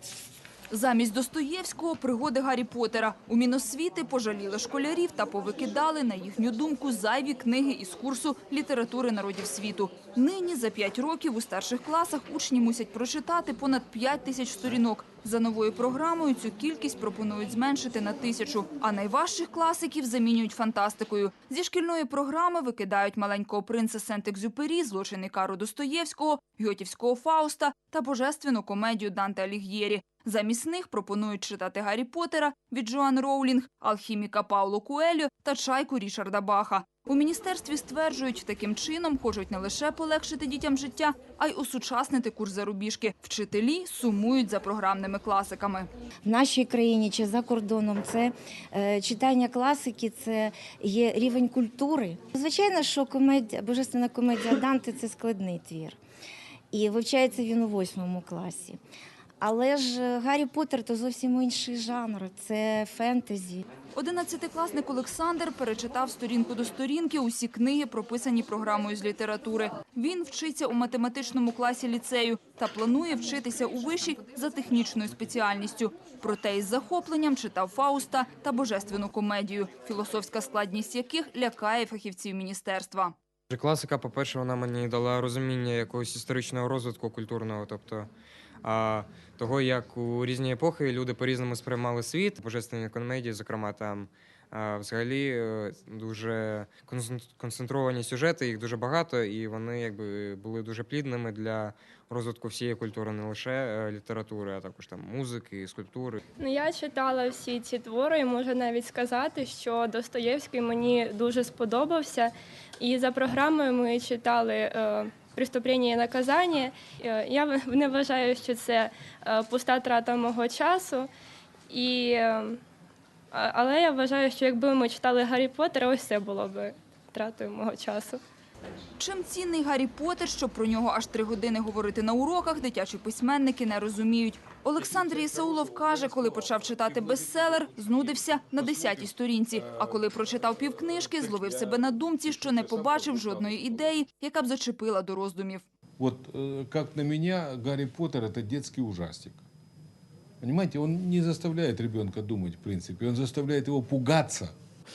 Замість Достоєвського пригоди Гаррі Поттера у Міносвіти пожаліли школярів та повикидали, на їхню думку, зайві книги із курсу літератури народів світу. Нині за п'ять років у старших класах учні мусять прочитати понад п'ять тисяч сторінок. За новою програмою цю кількість пропонують зменшити на тисячу, а найважчих класиків замінюють фантастикою. Зі шкільної програми викидають маленького принца Сент-Екзюпері, злочини Кару Достоєвського, Гьотівського Фауста та божественну комедію Данте Аліг'єрі. Замість них пропонують читати Гаррі Поттера від Джоан Роулінг, алхіміка Пауло Куельо та чайку Рішарда Баха. У міністерстві стверджують, таким чином хочуть не лише полегшити дітям життя, а й осучаснити курс зарубіжки. Вчителі сумують за програмними класиками. в нашій країні чи за кордоном. Це е, читання класики, це є рівень культури. Звичайно, що комедія, божественна комедія Данте це складний твір. І вивчається він у восьмому класі. Але ж е, Гаррі Поттер то зовсім інший жанр, це фентезі. Одинадцятикласник Олександр перечитав сторінку до сторінки усі книги, прописані програмою з літератури. Він вчиться у математичному класі ліцею та планує вчитися у виші за технічною спеціальністю. Проте із захопленням читав Фауста та божественну комедію, філософська складність яких лякає фахівців міністерства. Класика, по-перше, вона мені дала розуміння якогось історичного розвитку культурного, тобто а, того, як у різні епохи люди по-різному сприймали світ. Божественні комедії, зокрема, там взагалі е, дуже концентровані сюжети, їх дуже багато, і вони якби були дуже плідними для розвитку всієї культури, не лише е, літератури, а також там музики, скульптури. Ну, я читала всі ці твори, і можу навіть сказати, що Достоєвський мені дуже сподобався. І за програмою ми читали е, «Преступлення і наказання. Е, я не вважаю, що це е, пуста трата мого часу. І, е, але я вважаю, що якби ми читали Гаррі Поттера, ось це було б тратою мого часу. Чим цінний Гаррі Поттер, що про нього аж три години говорити на уроках, дитячі письменники не розуміють. Олександр Ісаулов каже, коли почав читати бестселер, знудився на 10-й сторінці. А коли прочитав півкнижки, зловив себе на думці, що не побачив жодної ідеї, яка б зачепила до роздумів. Вот э, как на меня Гарри Поттер это детский ужастик. Понимаете, он не заставляет ребенка думать, в принципе, он заставляет его пугаться.